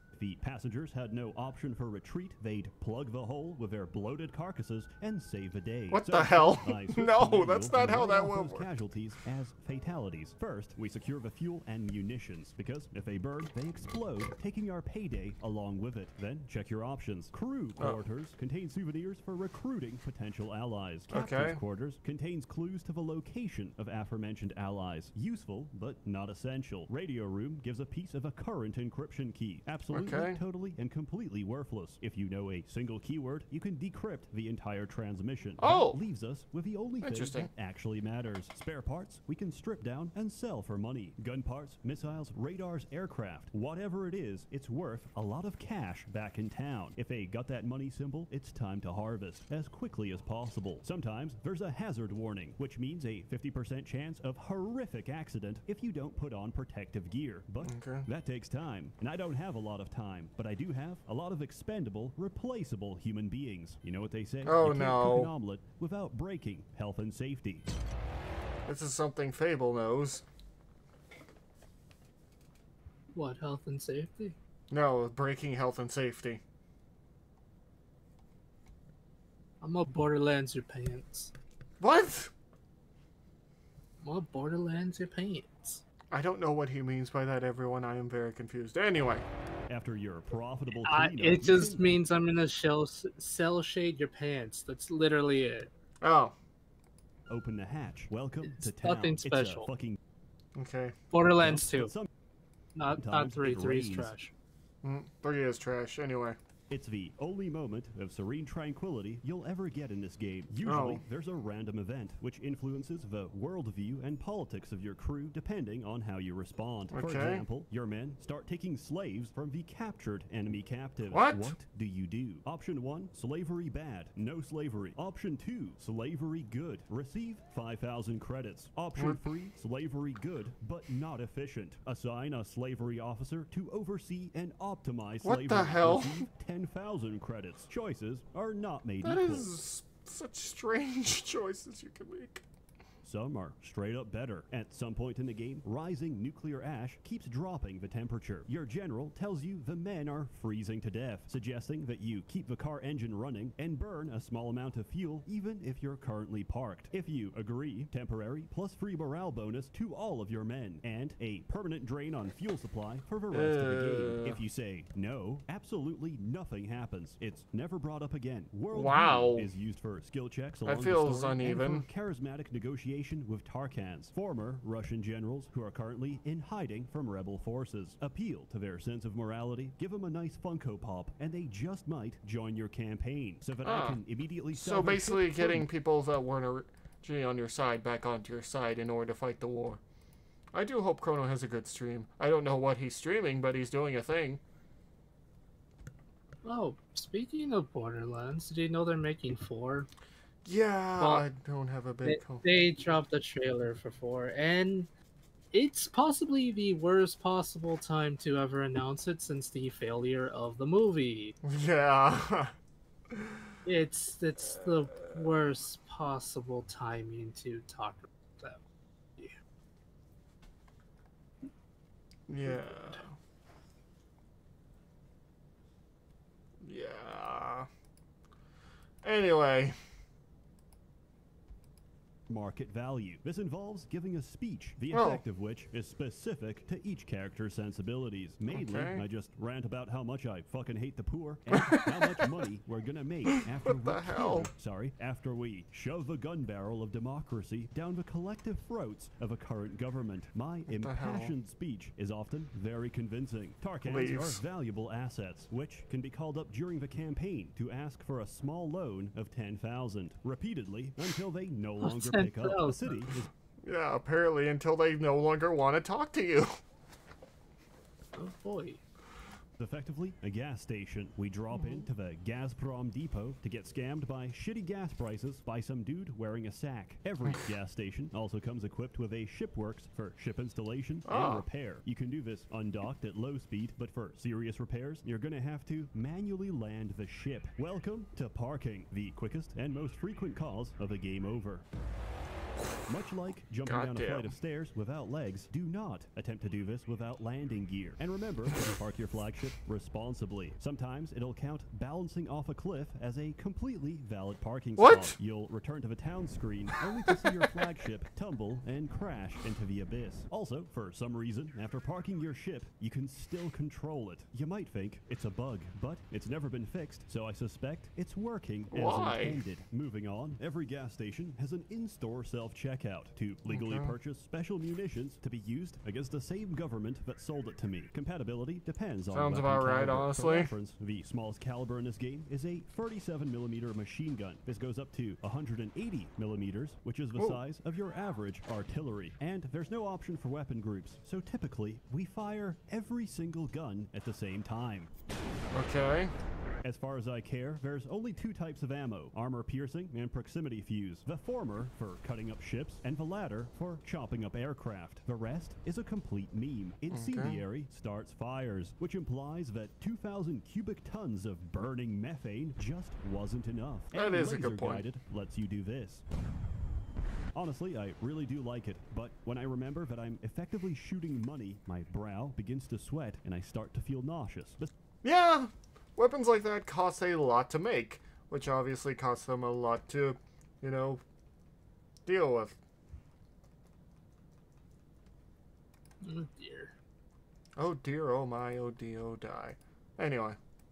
The passengers had no option for retreat, they'd plug the hole with their bloated carcasses and save the day. What So, the hell? No, that's not how that will work. casualties as fatalities. First, we secure the fuel and munitions, because if they burn, they explode, taking our payday along with it. Then, check your options. Crew Oh. quarters contain souvenirs for recruiting potential allies. Captain's Okay. quarters contains clues to the location of aforementioned allies. Useful, but not essential. Radio room gives a piece of a current encryption key. Absolutely, Okay. totally, and completely worthless. If you know a single keyword, you can decrypt the entire transmission. Oh! That leaves us with the only thing that actually matters. Spare parts we can strip down and sell for money. Gun parts, missiles, radars, aircraft. Whatever it is, it's worth a lot of cash back in town. If they got that money symbol, it's time to harvest as quickly as possible. Sometimes there's a hazard warning, which means a 50% chance of horrific accident if you don't put on protective gear. But Okay. that takes time, and I don't have a lot of time, but I do have a lot of expendable, replaceable human beings. You know what they say? Oh, you can't no. Cook an omelet without breaking health and safety. This is something Fable knows. What health and safety? No, breaking health and safety. I'm a Borderlands your pants. What? I'm Borderlands your pants. I don't know what he means by that, everyone. I am very confused. Anyway. After your profitable I, cleanup, it just can- means I'm gonna shell cell shade your pants. That's literally it. Oh, open the hatch. Welcome It's to town. nothing It's a special. fucking okay. Borderlands 2. but some- Not not sometimes three. it Three's trash. Mm, three is trash. Anyway. It's the only moment of serene tranquility you'll ever get in this game. Usually, Oh. there's a random event which influences the worldview and politics of your crew depending on how you respond. For example, your men start taking slaves from the captured enemy captives. What? What do you do? Option 1, slavery bad, no slavery. Option 2, slavery good, receive 5,000 credits. Option What? 3, slavery good, but not efficient. Assign a slavery officer to oversee and optimize What slavery. the hell? Receive 10,000 credits. Choices are not made That equal. is such strange choices you can make. Some are straight up better. At some point in the game, rising nuclear ash keeps dropping the temperature. Your general tells you the men are freezing to death, suggesting that you keep the car engine running and burn a small amount of fuel even if you're currently parked. If you agree, temporary plus free morale bonus to all of your men, and a permanent drain on fuel supply for the rest of the game. Uh. If you say no, absolutely nothing happens. It's never brought up again. World Wow. is used for skill checks That along the feels story and for uneven. charismatic negotiation with Tarkhans, former Russian generals who are currently in hiding from rebel forces. Appeal to their sense of morality, give them a nice Funko Pop, and they just might join your campaign so that I Ah. can immediately So sell their basically, ship for getting people that weren't originally on your side back onto your side in order to fight the war. I do hope Krono has a good stream. I don't know what he's streaming, but he's doing a thing. Oh, speaking of Borderlands, did you know they're making four? Yeah, Well, I don't have a They, big. they dropped the trailer for four, and it's possibly the worst possible time to ever announce it since the failure of the movie. Yeah. It's it's the worst possible timing to talk about that. yeah. Yeah. Anyway. Market value. This involves giving a speech, the Oh. effect of which is specific to each character's sensibilities. Mainly, Okay. I just rant about how much I fucking hate the poor and how much money we're gonna make after What the we hell? sorry, after we shove the gun barrel of democracy down the collective throats of a current government. My the hell? impassioned speech is often very convincing. Tarkhans Please. are valuable assets, which can be called up during the campaign to ask for a small loan of 10,000 repeatedly until they no longer pick up. The city Yeah, apparently until they no longer want to talk to you. Oh boy. Effectively a gas station. We drop Mm-hmm. into the Gazprom depot to get scammed by shitty gas prices by some dude wearing a sack. Every gas station also comes equipped with a shipworks for ship installation Ah. and repair. You can do this undocked at low speed, but for serious repairs, you're gonna have to manually land the ship. Welcome to parking, the quickest and most frequent cause of a game over. Much like jumping down a flight of stairs without legs, do not attempt to do this without landing gear. And remember to park your flagship responsibly. Sometimes it'll count balancing off a cliff as a completely valid parking What? spot. You'll return to the town screen only to see your flagship tumble and crash into the abyss. Also, for some reason, after parking your ship, you can still control it. You might think it's a bug, but it's never been fixed, so I suspect it's working Why? as intended. Moving on, every gas station has an in-store self-checkout to legally Okay. purchase special munitions to be used against the same government that sold it to me. Compatibility depends on Sounds about right, caliber. For honestly. reference, the smallest caliber in this game is a 37 millimeter machine gun. This goes up to 180 millimeters, which is the Whoa. size of your average artillery. And there's no option for weapon groups, so typically we fire every single gun at the same time. Okay. As far as I care, there's only two types of ammo armor piercing and proximity fuse. The former for cutting up ships, and the latter for chopping up aircraft. The rest is a complete meme. Incendiary starts fires, which implies that 2,000 cubic tons of burning methane just wasn't enough. That and is a good point. guided lets you do this. Honestly, I really do like it, but when I remember that I'm effectively shooting money, my brow begins to sweat and I start to feel nauseous. Yeah, weapons like that cost a lot to make, which obviously costs them a lot to, you know, deal with. Oh dear. Oh dear, oh my, oh dear, oh die. Anyway,